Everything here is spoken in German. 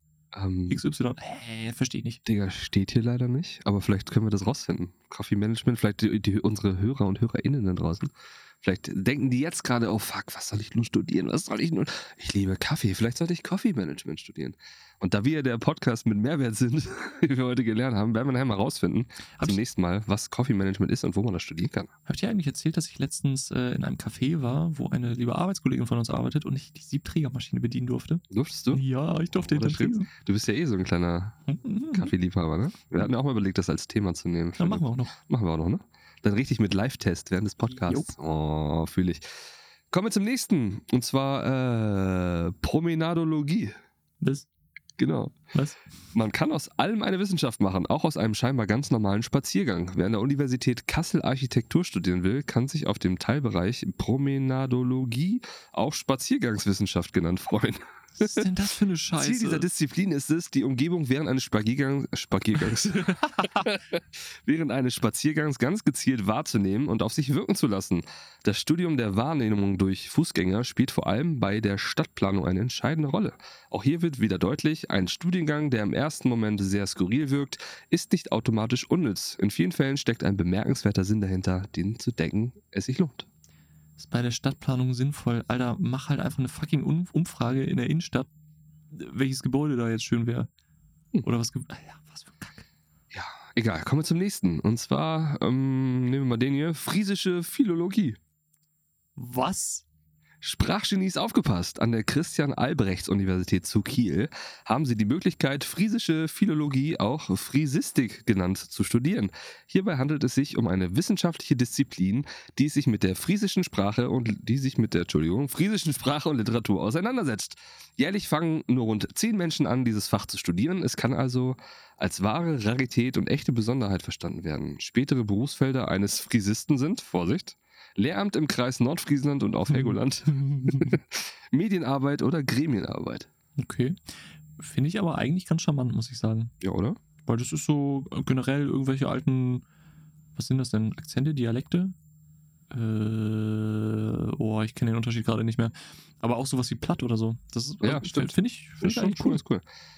Ähm, XY. Hä, verstehe ich nicht. Digga, steht hier leider nicht, aber vielleicht können wir das rausfinden. Coffee Management, vielleicht die, die, unsere Hörer und HörerInnen da draußen. Vielleicht denken die jetzt gerade, oh fuck, was soll ich nun studieren? Was soll ich nun? Ich liebe Kaffee, vielleicht sollte ich Coffee Management studieren. Und da wir der Podcast mit Mehrwert sind, wie wir heute gelernt haben, werden wir nachher mal rausfinden, Hab zum nächsten Mal, was Coffee Management ist und wo man das studieren kann. Hab ich dir eigentlich erzählt, dass ich letztens äh, in einem Café war, wo eine liebe Arbeitskollegin von uns arbeitet und ich die Siebträgermaschine bedienen durfte? Durftest du? Ja, ich durfte hinterm Tresen. Du bist ja eh so ein kleiner Mhm. Kaffeeliebhaber, ne? Wir hatten ja auch mal überlegt, das als Thema zu nehmen. Ja, machen wir auch noch. Machen wir auch noch, ne? Dann richtig mit Live-Test während des Podcasts. Oh, fühle ich. Kommen wir zum nächsten. Und zwar äh, Promenadologie. Was? Genau. Was? Man kann aus allem eine Wissenschaft machen, auch aus einem scheinbar ganz normalen Spaziergang. Wer an der Universität Kassel Architektur studieren will, kann sich auf dem Teilbereich Promenadologie, auch Spaziergangswissenschaft genannt, freuen. Was ist denn das für eine Scheiße? Ziel dieser Disziplin ist es, die Umgebung während eines Spaziergangs, Spaziergangs, während eines Spaziergangs ganz gezielt wahrzunehmen und auf sich wirken zu lassen. Das Studium der Wahrnehmung durch Fußgänger spielt vor allem bei der Stadtplanung eine entscheidende Rolle. Auch hier wird wieder deutlich, ein Studiengang, der im ersten Moment sehr skurril wirkt, ist nicht automatisch unnütz. In vielen Fällen steckt ein bemerkenswerter Sinn dahinter, den zu denken es sich lohnt. Ist bei der Stadtplanung sinnvoll. Alter, mach halt einfach eine fucking Um- Umfrage in der Innenstadt, welches Gebäude da jetzt schön wäre. Hm. Oder was. ge- Ah Ja, was für ein Kack. Ja, egal, kommen wir zum nächsten. Und zwar, ähm, nehmen wir mal den hier, friesische Philologie. Was? Sprachgenies aufgepasst! An der Christian-Albrechts-Universität zu Kiel haben sie die Möglichkeit, friesische Philologie, auch Friesistik genannt, zu studieren. Hierbei handelt es sich um eine wissenschaftliche Disziplin, die sich mit der friesischen Sprache und die sich mit der, Entschuldigung, friesischen Sprache und Literatur auseinandersetzt. Jährlich fangen nur rund zehn Menschen an, dieses Fach zu studieren. Es kann also als wahre Rarität und echte Besonderheit verstanden werden. Spätere Berufsfelder eines Friesisten sind, Vorsicht, Lehramt im Kreis Nordfriesland und auf Helgoland, Medienarbeit oder Gremienarbeit. Okay. Finde ich aber eigentlich ganz charmant, muss ich sagen. Ja, oder? Weil das ist so äh, generell irgendwelche alten. Was sind das denn? Akzente, Dialekte? Äh, oh, ich kenne den Unterschied gerade nicht mehr. Aber auch sowas wie platt oder so. Das ist, Ja, äh, stimmt. Finde ich, find ich eigentlich cool. cool.